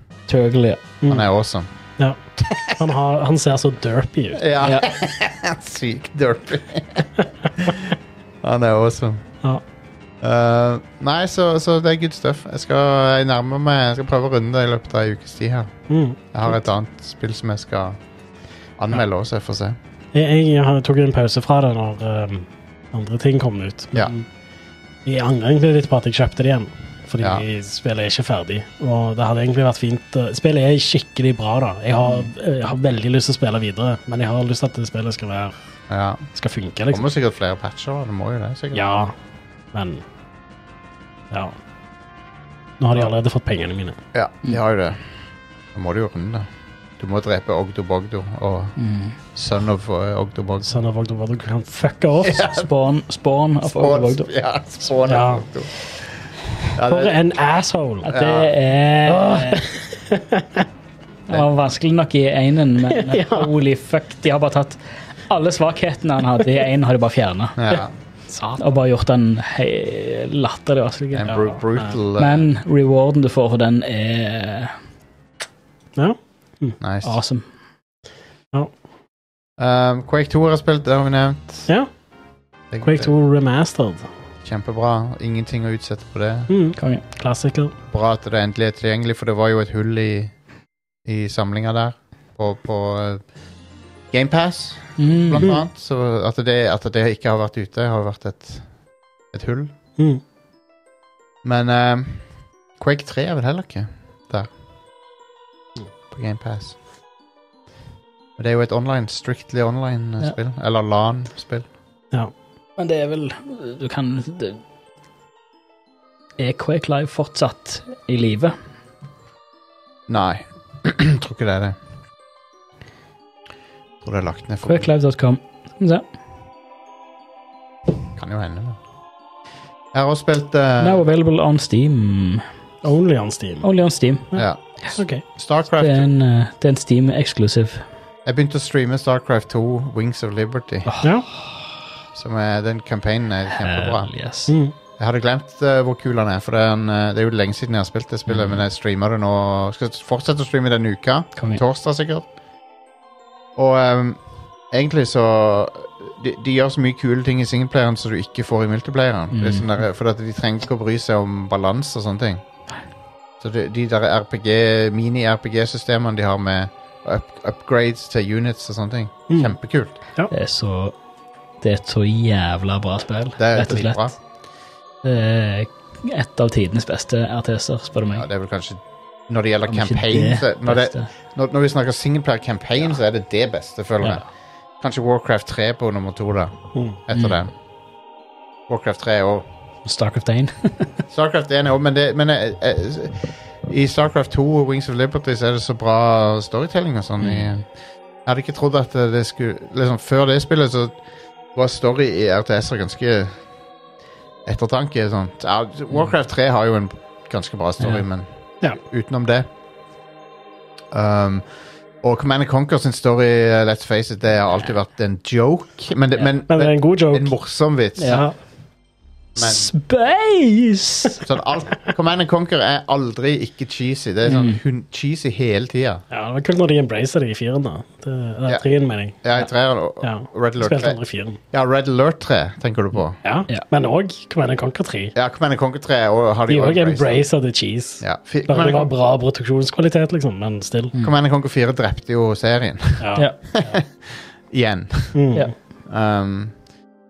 Turgle, ja. Han er awesome. Han, har, han ser så derpy ut. Ja. Ja. Sykt derpy. han er awesome. Ja. Eh, nei, så, så det er good stuff. Jeg skal, jeg nærmer meg, jeg skal prøve å runde det i løpet av ei ukes tid her. Mm. Jeg har et annet spill som jeg skal anmelde også, jeg får se. Jeg, jeg har- tok en pause fra det når um, andre ting kom ut. Ja. Jeg angrer egentlig litt på at jeg kjøpte det igjen, fordi Ja. spillet er ikke ferdig. Og det hadde egentlig vært fint uh, Spillet er skikkelig bra, da. Jeg har, eh, jeg har veldig lyst til å spille videre, men jeg har lyst til at det spillet skal, være, Ja. skal funke, Det liksom. kommer sikkert flere patcher. Det må jo det, sikkert. Ja, men Ja. Nå har de allerede fått pengene mine. Ja, de har jo det. Da må du jo runde. Du må drepe Ogdo Bogdo og Mm. Son of eh, Ogdo Bogdo. Sånn at Vogdo Vogdo kan fucke off. Spawn, spawn av Overvogd. Ja, Spawn Ja. of Ogdo. Ja, For det, en asshole! At det er Det var vanskelig nok i einen, men holy fuck, de har bare tatt alle svakhetene han hadde i én, har de bare fjerna. ja. Satan. Og bare gjort den hei- latterlig vanskelig. En bru brutal eh, Men rewarden du får for den, er Ja. Nice. awesome. Um, Quake 2 har jeg spilt, det har vi nevnt. ja. Det, Quake 2 Remastered. det- Kjempebra. Ingenting å utsette på det. Mm. Konge. Klassiker. Bra at det endelig er tilgjengelig, for det var jo et hull i, i samlinga der. På, på eh, GamePass, blant Mm. annet. Så at det, at det ikke har vært ute, har vært et, et hull. Mm. Men eh, Quake 3 er vel heller ikke der. På GamePass. Det er jo et online, strictly Ja. online-spill. Eller LAN-spill. Men det er vel Du kan det, Er Quake Live fortsatt i live? Nei, tror ikke det er det. Tror det er lagt ned for Quakelive.com. Skal vi se. Kan jo hende, men Jeg har også spilt eh, Now available on Steam. Only on Steam. Only on Steam. ja. Ok. Starcraft. Det er en, eh, det er en Steam eksklusiv. Jeg begynte å streame Starcraft 2, Wings of Liberty. Ah. Ja. Som er, den campaignen er kjempebra. Hell yes. Mm. Jeg hadde glemt eh, hvor kul han er, for det er, en, eh, det er jo lenge siden jeg har spilt det spillet, Mm. men jeg streamer det nå. Skal fortsette å streame denne uka. Konge. Torsdag, sikkert. Og ehm, egentlig så de, de gjør så mye kule ting i singleplayeren som du ikke får i multiplayeren. Mm. Det er sånn der, for at de trenger ikke å bry seg om balanse og sånne ting. Så de, de der RPG, mini-RPG-systemene de har med up, upgrades til units og sånne ting, Mm. kjempekult. Det er så Det er et så jævla bra spill, Det er rett og dritbra. slett. Det er et av tidenes beste RTS-er, spør du meg. Ja, det er vel kanskje Når det gjelder Om ikke campaign, det så, når, det, beste. Når, når vi snakker singleplayer campaign, så er det det beste, føler Ja. jeg. Kanskje Warcraft 3 på nummer to, da. Mm. Etter Mm. den. Warcraft 3 òg. Starcraft 1. Starcraft 1 er òg, men, det, men jeg, jeg, i Starcraft 2 og Wings of Liberty så er det så bra storytelling og sånn. i- Jeg hadde ikke trodd at det skulle liksom Før det spillet så var story i RTS-er ganske ettertanke. Sånn. Ja, Warcraft 3 har jo en ganske bra story, Ja. men Ja. utenom det um, Og Command Conquer sin story, eh, let's face it, det har alltid vært en joke, men, det, men, Men det er en god joke. en morsom vits. Ja. Men Space! sånn alt, Command and Conquer er aldri ikke cheesy. Det er Mm. sånn hun, cheesy hele tida. Ja, det var kult når de embracer det i firen, da. Det, det Ja. er treen, mener jeg. Ja, i treeren og Ja. Mm. og Red Alert Spilte 3. aldri firen. Ja, Red Alert 3 tenker du på. Ja. Ja. Men òg Command Conquer 3. Ja, Command and Conquer 3 og, har de De òg embraced. embracer the cheese. Ja, fi- Bare Command det var and Con- bra produksjonskvalitet, liksom, men still. Command and Conquer 4 drepte jo serien. Ja. Igjen. Mm. Ja. Um,